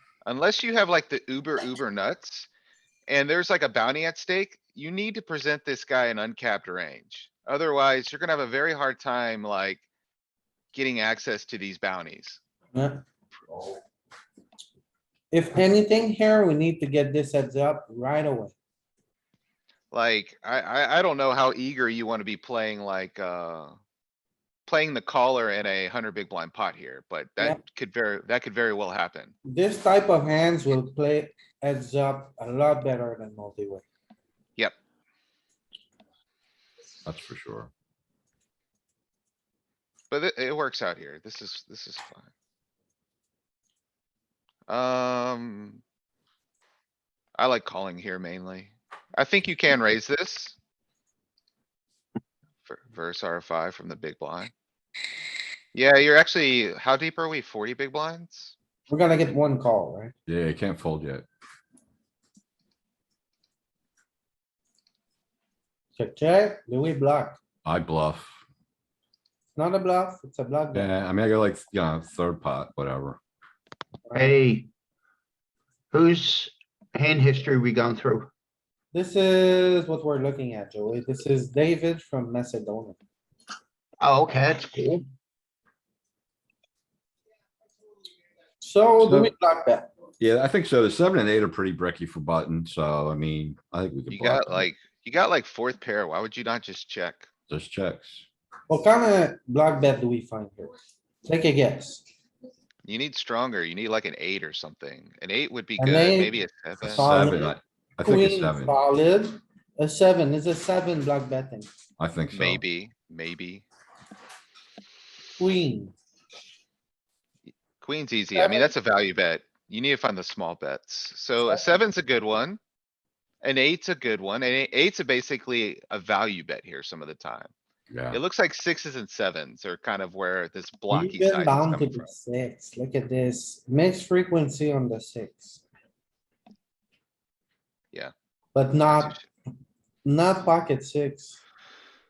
unless you have like the uber, uber nuts, and there's like a bounty at stake, you need to present this guy an uncapped range. Otherwise, you're gonna have a very hard time like getting access to these bounties. Yeah. If anything here, we need to get this heads up right away. Like, I, I, I don't know how eager you wanna be playing like, uh. Playing the caller in a hundred big blind pot here, but Yeah. that could very, that could very well happen. This type of hands will play heads up a lot better than multi-way. That's for sure. But it, it works out here. This is, this is fine. Um. I like calling here mainly. I think you can raise this. ver- Verse R five from the big blind. Yeah, you're actually, how deep are we? Forty big blinds? We're gonna get one call, right? Yeah, he can't fold yet. Check, check, do we block? I bluff. It's Not a bluff, it's a block. bet. Yeah, I mean, I got like, you know, third pot, whatever. Hey. Whose hand history we gone through? This is what we're looking at, Joey. This is David from Macedonia. Oh, okay, that's cool. So do So- we block that? Yeah, I think so. The seven and eight are pretty bricky for button, so I mean, I think we could. You block got them. like, you got like fourth pair. Why would you not just check? Just checks. What kind of block bet do we find here? Take a guess. You need stronger. You need like an eight or something. An eight would be An good, eight, maybe a A seven. five. seven, I Solid. I think a Queen seven. Solid, a seven, is a seven block betting, I think so. Maybe, maybe. queen. Queen's easy. I mean, that's a value bet. You need to find the small bets. So a seven's a good one. An eight's a good one. And eight's a basically a value bet here some of the time. Yeah, It looks like sixes and sevens are kind of where this blocky side Even is down to coming the from. six, look at this, mixed frequency on the six. Yeah. But not, not pocket six,